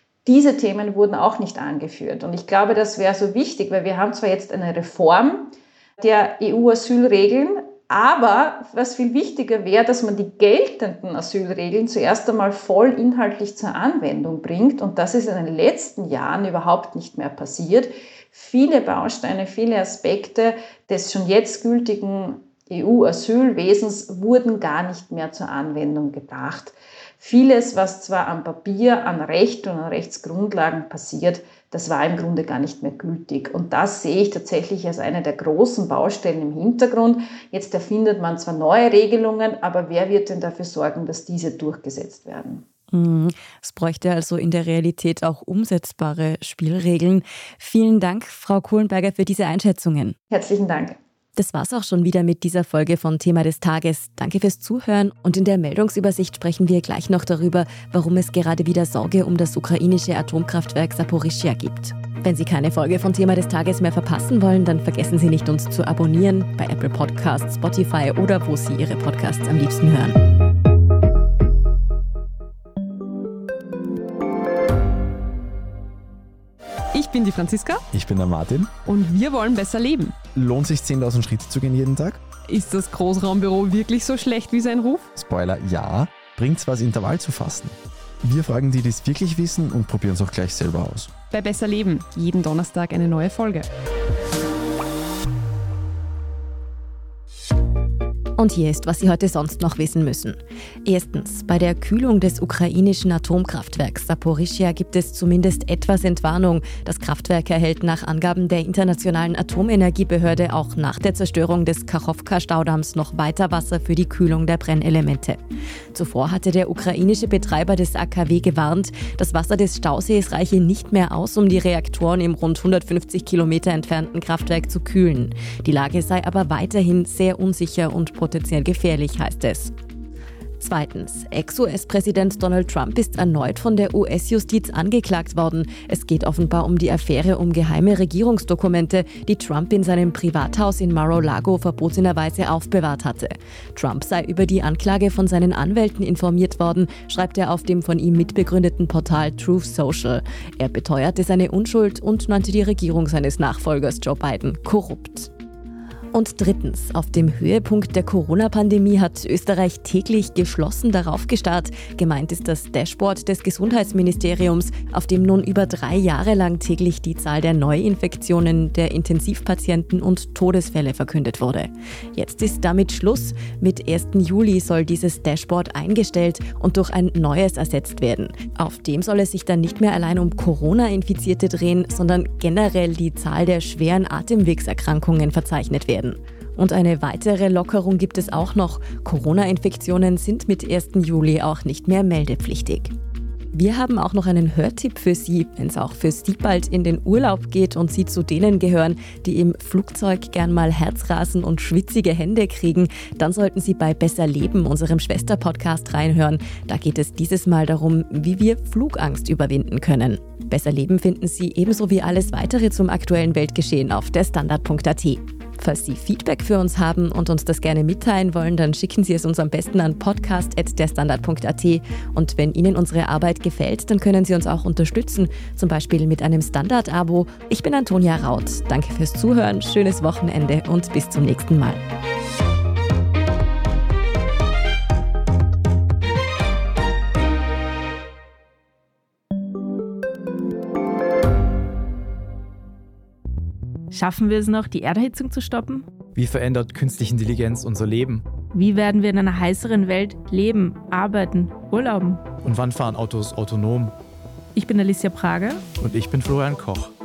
Diese Themen wurden auch nicht angeführt. Und ich glaube, das wäre so wichtig, weil wir haben zwar jetzt eine Reform der EU-Asylregeln, aber was viel wichtiger wäre, dass man die geltenden Asylregeln zuerst einmal voll inhaltlich zur Anwendung bringt. Und das ist in den letzten Jahren überhaupt nicht mehr passiert. Viele Bausteine, viele Aspekte des schon jetzt gültigen EU-Asylwesens wurden gar nicht mehr zur Anwendung gebracht. Vieles, was zwar am Papier, an Recht und an Rechtsgrundlagen passiert, das war im Grunde gar nicht mehr gültig. Und das sehe ich tatsächlich als eine der großen Baustellen im Hintergrund. Jetzt erfindet man zwar neue Regelungen, aber wer wird denn dafür sorgen, dass diese durchgesetzt werden? Mhm. Es bräuchte also in der Realität auch umsetzbare Spielregeln. Vielen Dank, Frau Kohlenberger, für diese Einschätzungen. Herzlichen Dank. Das war's auch schon wieder mit dieser Folge von Thema des Tages. Danke fürs Zuhören und in der Meldungsübersicht sprechen wir gleich noch darüber, warum es gerade wieder Sorge um das ukrainische Atomkraftwerk Saporischia gibt. Wenn Sie keine Folge von Thema des Tages mehr verpassen wollen, dann vergessen Sie nicht, uns zu abonnieren bei Apple Podcasts, Spotify oder wo Sie Ihre Podcasts am liebsten hören. Ich bin die Franziska. Ich bin der Martin. Und wir wollen besser leben. Lohnt sich 10.000 Schritte zu gehen jeden Tag? Ist das Großraumbüro wirklich so schlecht wie sein Ruf? Spoiler, ja. Bringt's was, Intervall zu fasten? Wir fragen die, die es wirklich wissen und probieren es auch gleich selber aus. Bei Besser Leben, jeden Donnerstag eine neue Folge. Und hier ist, was Sie heute sonst noch wissen müssen. Erstens, bei der Kühlung des ukrainischen Atomkraftwerks Saporischia gibt es zumindest etwas Entwarnung. Das Kraftwerk erhält nach Angaben der Internationalen Atomenergiebehörde auch nach der Zerstörung des Kachowka-Staudamms noch weiter Wasser für die Kühlung der Brennelemente. Zuvor hatte der ukrainische Betreiber des AKW gewarnt, das Wasser des Stausees reiche nicht mehr aus, um die Reaktoren im rund 150 Kilometer entfernten Kraftwerk zu kühlen. Die Lage sei aber weiterhin sehr unsicher und potenziell gefährlich, heißt es. Zweitens, Ex-US-Präsident Donald Trump ist erneut von der US-Justiz angeklagt worden. Es geht offenbar um die Affäre um geheime Regierungsdokumente, die Trump in seinem Privathaus in Mar-a-Lago verbotenerweise aufbewahrt hatte. Trump sei über die Anklage von seinen Anwälten informiert worden, schreibt er auf dem von ihm mitbegründeten Portal Truth Social. Er beteuerte seine Unschuld und nannte die Regierung seines Nachfolgers Joe Biden korrupt. Und drittens, auf dem Höhepunkt der Corona-Pandemie hat Österreich täglich geschlossen darauf gestarrt. Gemeint ist das Dashboard des Gesundheitsministeriums, auf dem nun über drei Jahre lang täglich die Zahl der Neuinfektionen, der Intensivpatienten und Todesfälle verkündet wurde. Jetzt ist damit Schluss. Mit 1. Juli soll dieses Dashboard eingestellt und durch ein neues ersetzt werden. Auf dem soll es sich dann nicht mehr allein um Corona-Infizierte drehen, sondern generell die Zahl der schweren Atemwegserkrankungen verzeichnet werden werden. Und eine weitere Lockerung gibt es auch noch. Corona-Infektionen sind mit 1. Juli auch nicht mehr meldepflichtig. Wir haben auch noch einen Hörtipp für Sie, wenn es auch für Sie bald in den Urlaub geht und Sie zu denen gehören, die im Flugzeug gern mal Herzrasen und schwitzige Hände kriegen, dann sollten Sie bei Besser Leben, unserem Schwester-Podcast, reinhören. Da geht es dieses Mal darum, wie wir Flugangst überwinden können. Besser Leben finden Sie ebenso wie alles weitere zum aktuellen Weltgeschehen auf der Standard.at. Falls Sie Feedback für uns haben und uns das gerne mitteilen wollen, dann schicken Sie es uns am besten an podcast.derstandard.at. Und wenn Ihnen unsere Arbeit gefällt, dann können Sie uns auch unterstützen, zum Beispiel mit einem Standard-Abo. Ich bin Antonia Raut. Danke fürs Zuhören, schönes Wochenende und bis zum nächsten Mal. Schaffen wir es noch, die Erderhitzung zu stoppen? Wie verändert künstliche Intelligenz unser Leben? Wie werden wir in einer heißeren Welt leben, arbeiten, urlauben? Und wann fahren Autos autonom? Ich bin Alicia Prager. Und ich bin Florian Koch.